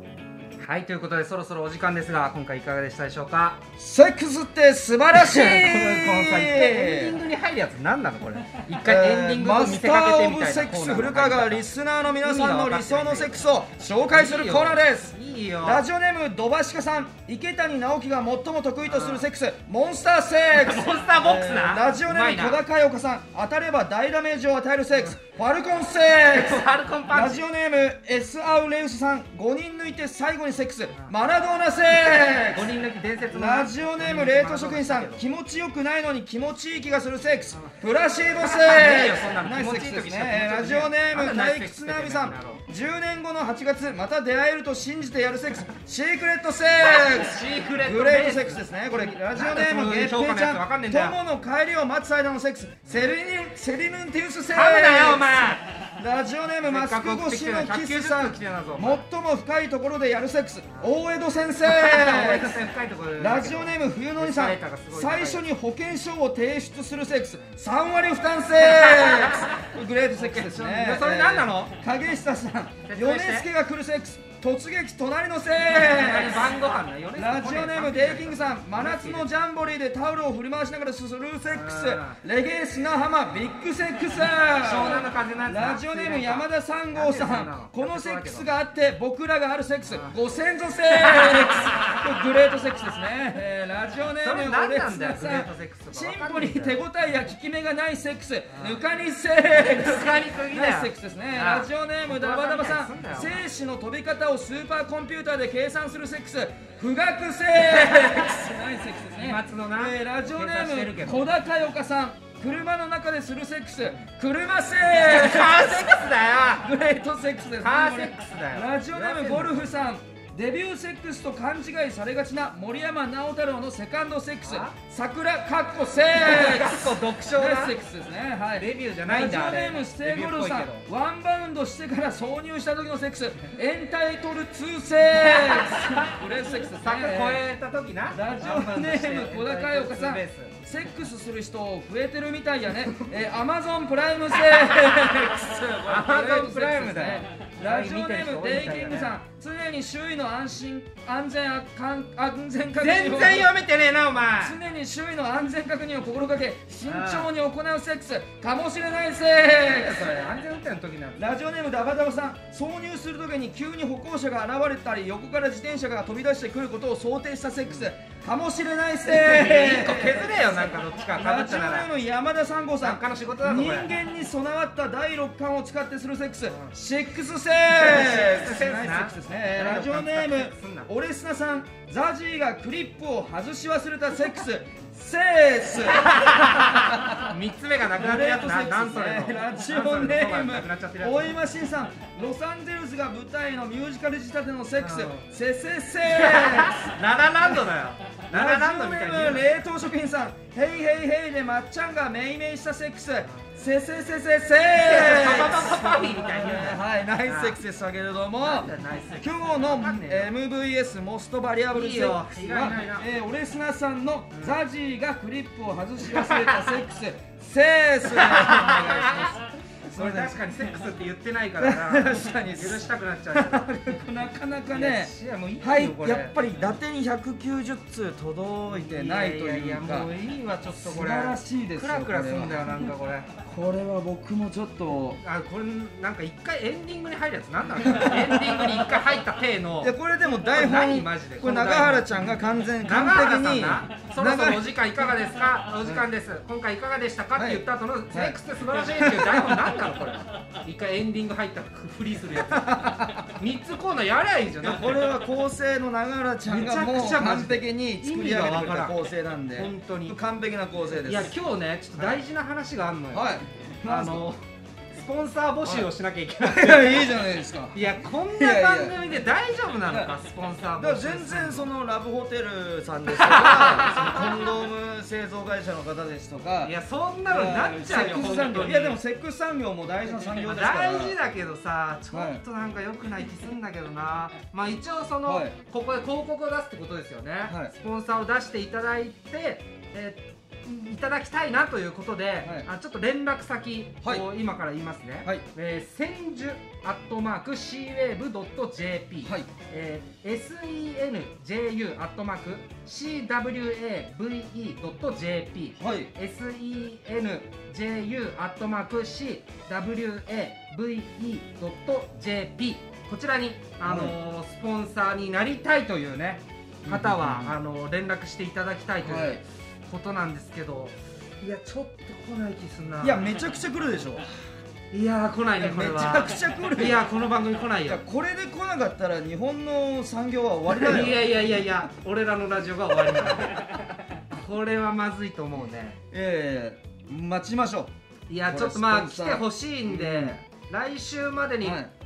はいということでそろそろお時間ですが今回いかがでしたでしょうかセックスって素晴らしいこのさ一回エンディングに入るやつ何なのこれ一回エンディングをマ見スタせかけー・てオみブ・たいセなックコースナー古川がリスナーの皆さんの理想のセックスを紹介するコーナーですいいよラジオネームドバシカさん池谷直樹が最も得意とするセックスモンスターセックスモンスターボックスな、えーラジオネーム戸田佳代子さん当たれば大ダメージを与えるセックスファルコンセックスファルコンパランチジオネーム S アウレウスさん5人抜いて最後にセックスマラドーナセック5人抜き伝説スのラジオネーム冷凍食品さん気持ちよくないのに気持ちいい気がするセックスプラシー ドセねッえよクそんなのスナイスセックス気持ちいでい時すしかね気ラ持ちジよオくネないーム大吉なみさんあんなナイスセックスっ10て年後の8月また出会えると信じてやるセックスシークレットセックスシークレットグレートセックスですねこれラジオネーム月評平価のちやつわかゃんねえんんだよ友の帰りを待つ間のセックスセリニセリヌンティウスセックハムスだよお前ラジオネームマスク越しのキスさん最も深いところでやるセックス大江戸先 生俺が深いところでラジオネーム冬のりさん最初に保険証を提出するセックス3割負担セックスグレートセックスですねそれ何なのえー影久さん説明米して助が来るセックス突撃隣のセックス晩ご飯なよねラジオネームデイキングさん真夏のジャンボリーでタオルを振り回しながらすするセックあスレゲエ砂浜ビッグセックス湘南の風のやつなラジオネーム山田三号さなんでそんなのんこのセックスがあって僕らがあるセックスご先祖セックスこれグレートセックスですね、えーラジオネそれーム何オレなんツだよナさグレんートセックスとかチわかンんポないにんだよ手応えや効き目がないセックスぬかにセックス使いにくぎナだイよスセックスですねああラジオネームダバダバさ大人んみたいにすんなよ精子の飛び方をスーパーコンピューターで計算するセックス富岳セックスナイスセックスですね飛沫のなえーラジオネ計算してるけーどム小田佳代香さん車の中でするセックス車セックスカーセックスだグレートセックスですねカーセックスだよこれラジオネームゴルフさんデビューセックスと勘違いされがちな森山直太朗のセカンドセックスあ桜かっこセックスよ独唱ナイスだセックスですねはいデビューじゃないんだラジオネームステイゴルフさデビューっぽいんけワンバウンドしてから挿入した時のセック スエンタイトル2セックスグレートセックスですね柵越えた時なラジオネーム小高代岡さんベースセックスする人増えてるみたいや ねえー Amazon プライムセックス Amazon プライムだよラジオネームデイキングさん常に周囲の安心安全あかん安全確認全を然読めてねえなお前常に周囲の安全確認を心がけ慎重に行うセックスかもしれないセックスそれ安全運転の時なんだラジオネームダバダバさん挿入する時に急に歩行者が現れたり横から自転車が飛び出してくることを想定したセックスかもしれないセッ一 個ク削れよなんかどっちかスかぶラったジオネならーム山田三号さん作家の仕事だぞこ人間れに備わった第六感を使ってするセックスシックスセックスセックナイスなスセックスですね第ラ六ジオ感ネ使ってームすんなオレスナさんザジーがクリップを外し忘れたセック スセックス三つ目がなくなラってレやーつトセなッなんクスそれねのラジオネームなくなっちゃってるやつ大井マシンさんロサンゼルスが舞台のミュージカル仕立てのセックスうんせせせーララランドだよラララランジドオみネたいにーム言うな冷凍食品さんヘイヘイヘイでまっちゃんがめいめいしたセックスせせせせせ パパパパパフィーみたいに言うなはいナイスセックスでしたけれどもなんだよナイスセックス今日のわかんねえよ MVS モストバリアブルセックスいいよいらないいらはなえーオレスナさんのザジーがクリップを外し忘れたセックスセースお願いします それ確かにセックスって言ってないから確なかに許したくなっちゃうよなかなかいやねいやもういいよはいこれやっぱり伊達に190通届いてないというややかもういいわちょっとこれ素晴らしいですよクラクラすんだよなんかこれこれは僕もちょっとあこれなんか一回エンディングに入るやつ何なんだろうエンディングに一回入った体のいやこれでも台これ何本マジでこれ永原ちゃんが完全長完原さ璧んになそろそろお長時間いかがですかお時間です今回いかがでしたかって言った後のセックスって素晴らしいっていう台本何なのこれ一回エンディング入ったフリーするや つ3つコーナーやりゃい いじゃんだってこれは構成の永原ちゃんがめちゃもくうちゃマ完ジで璧に作り上げてくれた構成なんで本当に完璧な構成ですいや今日ねちょっと大事な話があんのよ、はいあのスポンサー募集をしなきゃいけない、いいじゃないですかい、やこんいやいなや番組で大丈夫なのかスポンサーだから募集全然そのラブホテルさんですとかそのコンドーム製造会社の方ですとかいやそんなのになっちゃうよセックス産業本当にいやでもセックス産業も大事な産業ですから大事だけどさちょっとなんか良くない気すんだけどな、まあ一応その、はいここで広告を出すってことですよね、はいスポンサーを出していただいて、えーいただきたいなということで、いあちょっと連絡先はいを今から言いますね、はいえー、千住アットマーク CWAVE.jp、はいえー SENJU アットマーク CWAVE.jp はい senju.cwave.jp こちらに、あのースポンサーになりたいというね方は、あのー連絡していただきたいとはいういことなんですけど、い、やちょっと来ない気すんないいやめちゃくちゃ来るでしょいやー来ないねこれめちゃはくちゃ来るいやーこの番組来ないいよやこれで来なかったら日本の産業は終いわりだやよいやいやいや俺らのラジオが終わりだこれはまずいと思うねええ待ちましょいやこれちょっとまあスポン来てサーほしいんで、来週までう、にはい、